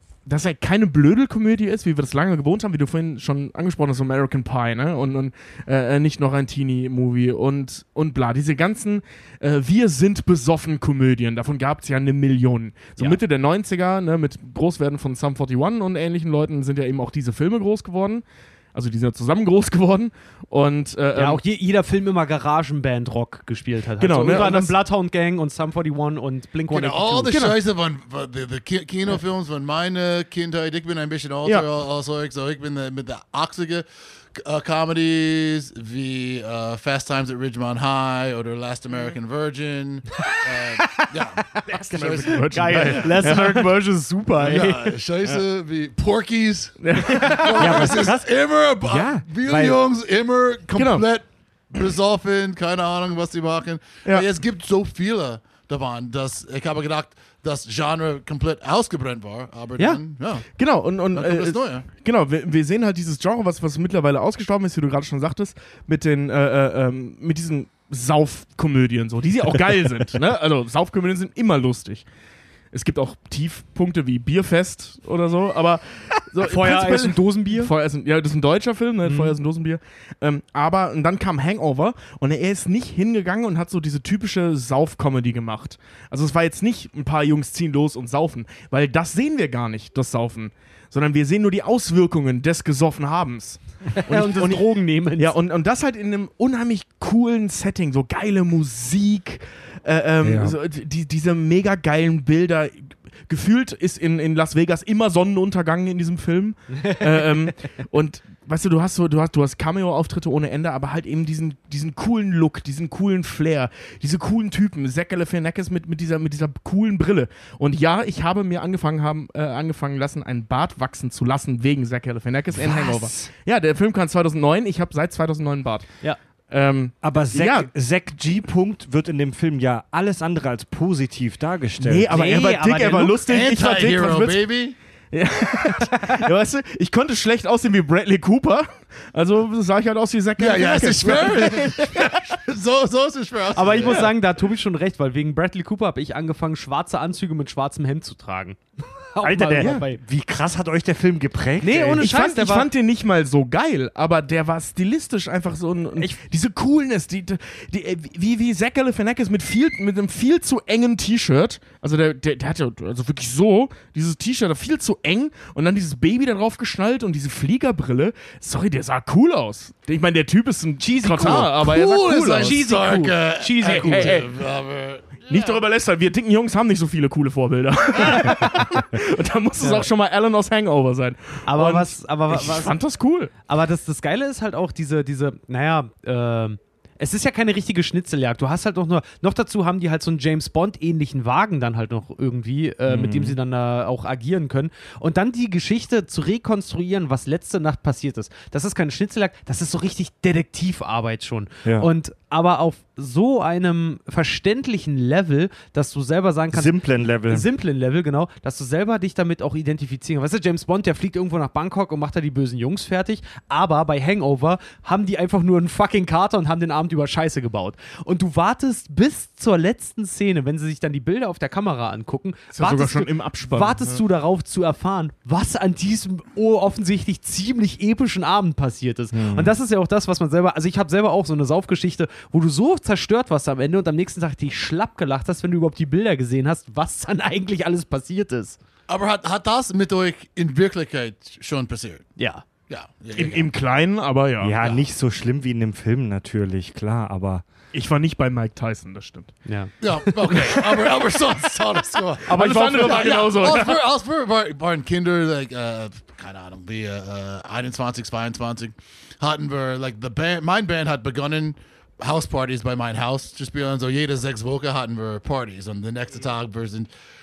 dass er keine Blödelkomödie ist, wie wir das lange gewohnt haben, wie du vorhin schon angesprochen hast, American Pie, ne? Und, und äh, äh, nicht noch ein Teenie-Movie und, und bla. Diese ganzen äh, Wir sind besoffen Komödien, davon gab es ja eine Million. So Ja. Mitte der 90er, ne, mit Großwerden von Sum 41 und ähnlichen Leuten sind ja eben auch diese Filme groß geworden. Also die sind ja zusammen groß geworden und äh, Ja, ähm, auch je, jeder Film immer Garagenband-Rock gespielt hat. Genau, also, ne, Unter und anderem das- oh, Bloodhound Gang und Sum 41 und Blink Genau, all die 182. Scheiße von, von die, die Ki- Kinofilms von meiner Kindheit. Ich bin ein bisschen älter Ja. als euch, so ich bin der- mit der 80er äh, Comedies wie äh, Fast Times at Ridgemont High oder Last American Virgin. äh, ja. Scheiße, Virgin. Geil. Last American Version ist super, ey. ja, Scheiße wie Porkies. Ja, was Es ist immer, Ja, wir weil- Jungs, immer Genau. komplett besoffen, keine Ahnung, was sie machen. Ja. Es gibt so viele davon, dass ich habe gedacht, das Genre komplett ausgebrannt war, aber Ja. dann, ja. Genau, und, und Dann kommt äh, das Neue. genau, wir, wir sehen halt dieses Genre, was, was mittlerweile ausgestorben ist, wie du gerade schon sagtest, mit den, äh, äh, ähm, mit diesen Saufkomödien so, die sie auch geil sind. Ne? Also Saufkomödien sind immer lustig. Es gibt auch Tiefpunkte wie Bierfest oder so, aber so im Äh, Feuer, Prinzip- Eis und Dosenbier. Mhm. Feuer ist ein, ja, das ist ein deutscher Film, ne? Feuer ist ein Dosenbier. Ähm, aber und dann kam Hangover und er ist nicht hingegangen und hat so diese typische Sauf-Comedy gemacht. Also es war jetzt nicht ein paar Jungs ziehen los und saufen, weil das sehen wir gar nicht, das Saufen. Sondern wir sehen nur die Auswirkungen des gesoffen Habens. Und, und, und Drogen nehmen. Ja, und, und das halt in einem unheimlich coolen Setting. So geile Musik, äh, ähm, Ja. so, die, diese mega geilen Bilder. Gefühlt ist in, in Las Vegas immer Sonnenuntergang in diesem Film. äh, ähm, und weißt du, du hast so, du hast, du hast Cameo-Auftritte ohne Ende, aber halt eben diesen, diesen coolen Look, diesen coolen Flair, diese coolen Typen, Zack Galifianakis mit, mit, dieser, mit dieser coolen Brille. Und ja, ich habe mir angefangen, haben, äh, angefangen lassen, einen Bart wachsen zu lassen wegen Zack Galifianakis in Hangover. Ja, der Film kam 2009, ich habe seit 2009 einen Bart. Ja. Ähm, Aber Zack, Ja. Zack G. Punkt wird in dem Film ja alles andere als positiv dargestellt. nee, aber er war Nee, aber dick, der er war Look- lustig, ich war dick. Anti-Hero, was willst- Baby. Ja, weißt du, ich konnte schlecht aussehen wie Bradley Cooper, also sah ich halt aus wie Zack Ja, ja, es Galifianakis. ist schwer. so, so ist es schwer. Aber ich muss sagen, da hat Tobi schon recht, weil wegen Bradley Cooper habe ich angefangen, schwarze Anzüge mit schwarzem Hemd zu tragen. Auch Alter, mal der, dabei. wie krass hat euch der Film geprägt? Nee, ey? ohne Ich Scheiß, fand, der ich war- fand den nicht mal so geil, aber der war stilistisch einfach so ein, ein Ich- diese Coolness, die, die äh, wie wie Zack Galifianakis mit viel mit einem viel zu engen T-Shirt, also der, der der hat ja also wirklich so dieses T-Shirt viel zu eng und dann dieses Baby da drauf geschnallt und diese Fliegerbrille. Sorry, der sah cool aus. Ich meine, der Typ ist ein cheesy Krottar, cool. aber er sah cool, ist ein aus. Cheesy starker cool. Cheesy cool. Adjective, aber Nicht darüber lästern, wir dicken Jungs haben nicht so viele coole Vorbilder. und da muss es auch schon mal Alan aus Hangover sein. Aber Und was, aber ich was, fand das cool. aber das, das Geile ist halt auch diese, diese, naja, ähm, es ist ja keine richtige Schnitzeljagd. Du hast halt noch nur, noch dazu haben die halt so einen James Bond-ähnlichen Wagen dann halt noch irgendwie, äh, mit dem sie dann äh, auch agieren können. Und dann die Geschichte zu rekonstruieren, was letzte Nacht passiert ist. Das ist keine Schnitzeljagd, das ist so richtig Detektivarbeit schon. Ja. Und aber auf so einem verständlichen Level, dass du selber sagen kannst, simplen Level. simplen Level, genau, dass du selber dich damit auch identifizieren kannst. Weißt du, James Bond, der fliegt irgendwo nach Bangkok und macht da die bösen Jungs fertig, aber bei Hangover haben die einfach nur einen fucking Kater und haben den Abend über Scheiße gebaut. Und du wartest bis zur letzten Szene, wenn sie sich dann die Bilder auf der Kamera angucken, ja sogar wartest schon du, im Abspann, wartest du darauf zu erfahren, was an diesem oh, offensichtlich ziemlich epischen Abend passiert ist. Hm. Und das ist ja auch das, was man selber, also ich habe selber auch so eine Saufgeschichte, wo du so zerstört warst am Ende und am nächsten Tag dich schlapp gelacht hast, wenn du überhaupt die Bilder gesehen hast, was dann eigentlich alles passiert ist. aber hat, hat das mit euch in Wirklichkeit schon passiert? Ja. Ja. ja, ja, Im, ja. Im Kleinen, aber ja. ja, nicht so schlimm wie in dem Film natürlich, klar, aber Ich war nicht bei Mike Tyson, das stimmt. Ja. ja okay. aber, aber sonst hat es gemacht. Aber ich war, war genauso. Ja, als wir, als wir war- waren Kinder, like, äh, keine Ahnung, wie äh, äh, 21, 22, hatten wir, like, the band, mein Band hat begonnen, Hauspartys bei mein Haus zu spielen. So jede sechs Wochen hatten wir Partys und der nächste Tag wir sind